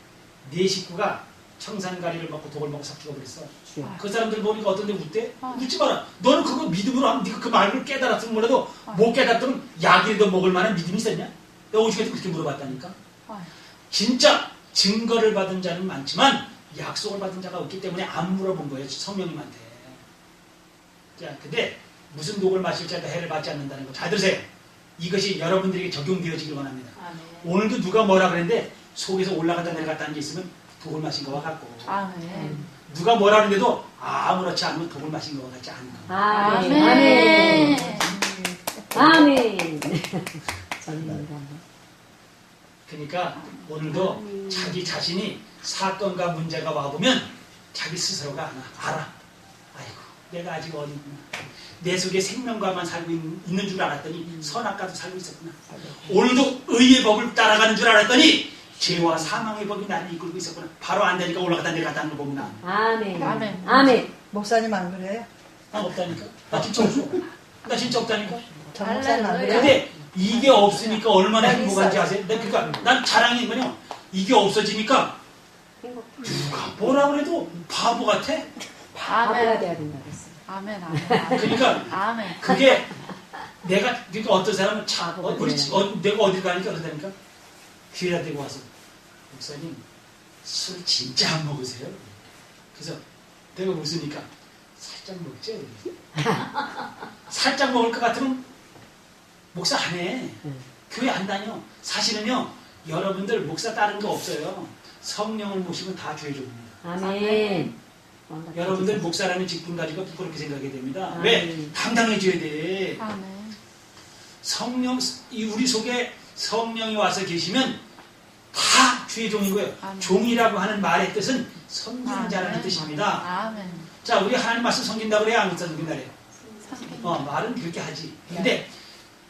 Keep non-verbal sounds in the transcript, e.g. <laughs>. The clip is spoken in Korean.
네 식구가 청산가리를 먹고 독을 먹고 삭 죽어버렸어. 주여. 그 사람들 보니까 어떤 데 웃대? 아. 웃지 마라. 너는 그거 믿음으로 하면 네가 그 말을 깨달았으면 몰라도 못 깨달았으면 약이라도 먹을 만한 믿음이 있었냐? 내가 오죽해도 그렇게 물어봤다니까. 아유. 진짜 증거를 받은 자는 많지만 약속을 받은 자가 없기 때문에 안 물어본 거예요. 성령님한테. 자, 근데 무슨 독을 마실지 알다 해를 받지 않는다는 거 잘 들으세요. 이것이 여러분들에게 적용되어지길 원합니다. 오늘도 누가 뭐라 그랬는데 속에서 올라갔다 내려갔다 하는 게 있으면 독을 마신 거와 같고 아멘. 누가 뭐라 그랬는데도 아무렇지 않으면 독을 마신 거와 같지 않은 거. 아멘. 아멘. 아멘. <laughs> 그러니까 오늘도 자기 자신이 사건과 문제가 와보면 자기 스스로가 알아. 알아. 아이고, 내가 아직 어리구나. 내 속에 생명과만 살고 있는, 있는 줄 알았더니 선악과도 살고 있었구나. 오늘도 의의 법을 따라가는 줄 알았더니 죄와 사망의 법이 나를 이끌고 있었구나. 바로 안 되니까 올라갔다 내려갔다 하는 거 보면 나. 아멘. 아멘. 아멘. 목사님 안 그래요? 나 없다니까. 나 진짜 없어. 나 진짜 없다니까. 저 목사님 안 그래요? 근데 이게 없으니까 얼마나 행복한지 아세요? 나 그러니까 난 자랑이 뭐냐? 이게 없어지니까 누가 뭐라 그래도 바보 같아. 아멘. 돼야 된다 그랬어요. 아멘. 아멘. 그러니까 아멘. 그게 내가 그러니까 어떤 사람은 차 어, 우리 집- 어, 내가 어디 가니까 그러다니까 대고 와서 목사님 술 진짜 안 먹으세요? 그래서 내가 웃으니까 살짝 먹죠. <laughs> 살짝 먹을 것 같으면 목사 안 해. 응. 교회 안 다녀. 사실은요 여러분들 목사 다른 거 없어요. 성령을 모시면 다죄 줍니다. 아멘. 여러분들 목사라는 직분 가지고 부끄럽게 생각해야 됩니다. 아, 왜? 네. 당당해져야 돼. 아멘. 성령, 이 우리 속에 성령이 와서 계시면 다 주의 종인 거예요. 아멘. 종이라고 하는 말의 뜻은 섬기는 자라는 아멘. 뜻입니다. 아멘. 자, 우리 하나님 말씀 섬긴다고 그래야 안 섬긴다 그래요. 어, 말은 그렇게 하지. 근데